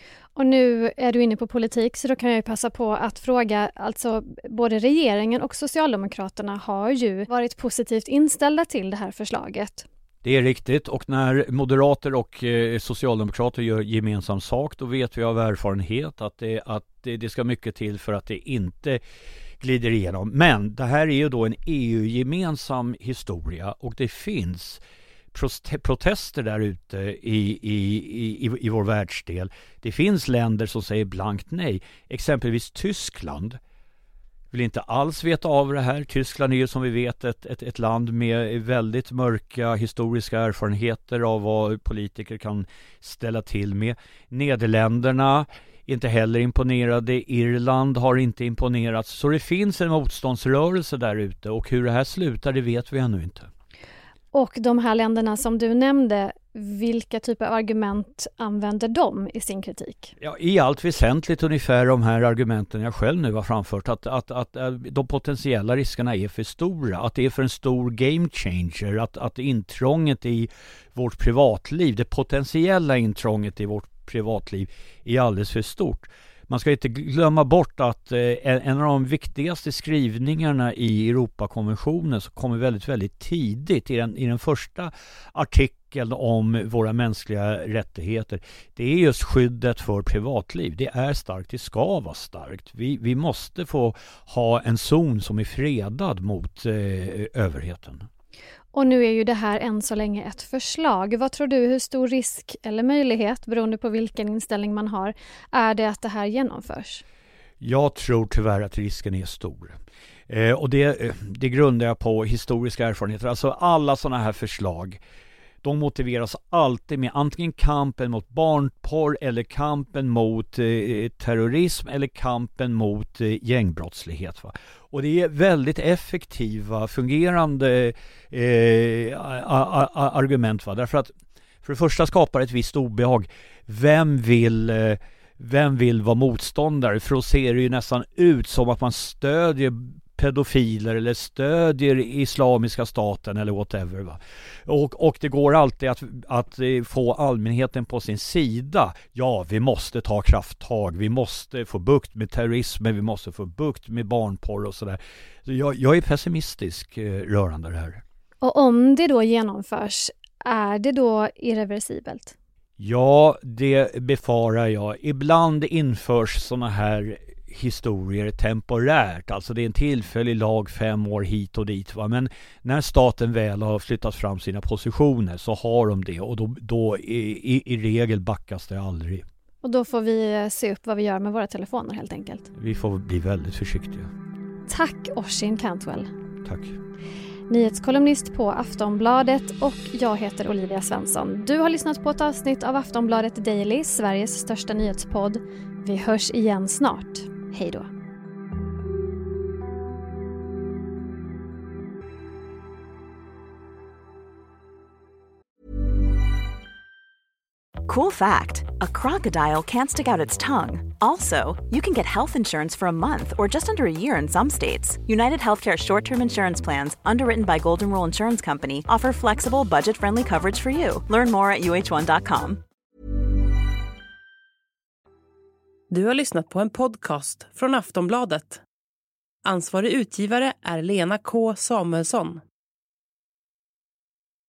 Och nu är du inne på politik så då kan jag passa på att fråga, alltså både regeringen och Socialdemokraterna har ju varit positivt inställda till det här förslaget. Det är riktigt och när moderater och eh, socialdemokrater gör gemensam sak då vet vi av erfarenhet att, det, att det, det ska mycket till för att det inte glider igenom. Men det här är ju då en EU-gemensam historia och det finns protester där ute i, i, i, i vår världsdel. Det finns länder som säger blankt nej. Exempelvis Tyskland vill inte alls veta av det här. Tyskland är ju som vi vet ett, ett, ett, land med väldigt mörka historiska erfarenheter av vad politiker kan ställa till med. Nederländerna inte heller imponerade. Irland har inte imponerat. Så det finns en motståndsrörelse där ute och hur det här slutar det vet vi ännu inte. Och de här länderna som du nämnde, vilka typer av argument använder de i sin kritik? Ja, I allt väsentligt ungefär de här argumenten jag själv nu har framfört. Att, att, att eh, de potentiella riskerna är för stora. Att det är för en stor game changer. Att, att intrånget i vårt privatliv, det potentiella intrånget i vårt privatliv är alldeles för stort man ska inte glömma bort att eh, en av de viktigaste skrivningarna i Europakonventionen som kommer väldigt, väldigt tidigt i den, i den första artikeln om våra mänskliga rättigheter. Det är just skyddet för privatliv. Det är starkt, det ska vara starkt. Vi, vi måste få ha en zon som är fredad mot eh, överheten. Och nu är ju det här än så länge ett förslag. Vad tror du, hur stor risk eller möjlighet, beroende på vilken inställning man har, är det att det här genomförs? Jag tror tyvärr att risken är stor. Eh, och det, eh, det grundar jag på historiska erfarenheter. Alltså alla sådana här förslag de motiveras alltid med antingen kampen mot barnporr eller kampen mot eh, eh, terrorism eller kampen mot eh, gängbrottslighet. Va? Och det är väldigt effektiva, fungerande eh, argument. Va? Därför att för det första skapar det ett visst obehag. Vem vill eh, vem vill vara motståndare? För då ser det ju nästan ut som att man stödjer pedofiler eller stödjer Islamiska staten eller whatever. Va? Och, och det går alltid att, att eh, få allmänheten på sin sida. Ja, vi måste ta krafttag, vi måste få bukt med terrorismen, vi måste få bukt med barnporr och sådär. Så jag, jag är pessimistisk eh, rörande det här. Och om det då genomförs, är det då irreversibelt? Ja, det befarar jag. Ibland införs sådana här historier temporärt. Alltså det är en tillfällig lag fem år hit och dit. Va? Men när staten väl har flyttat fram sina positioner så har de det och då, då i, i, i regel backas det aldrig. Och då får vi se upp vad vi gör med våra telefoner helt enkelt. Vi får bli väldigt försiktiga. Tack Oshin Cantwell. Tack. Nyhetskolumnist på Aftonbladet och jag heter Olivia Svensson. Du har lyssnat på ett avsnitt av Aftonbladet Daily, Sveriges största nyhetspodd. Vi hörs igen snart. Hej då. Cool fact a crocodile can't stick out its tongue. Also, you can get health insurance for a month or just under a year in some states. United Healthcare short term insurance plans, underwritten by Golden Rule Insurance Company, offer flexible, budget friendly coverage for you. Learn more at uh1.com. Du har lyssnat på en podcast från Aftonbladet. Ansvarig utgivare är Lena K Samuelsson.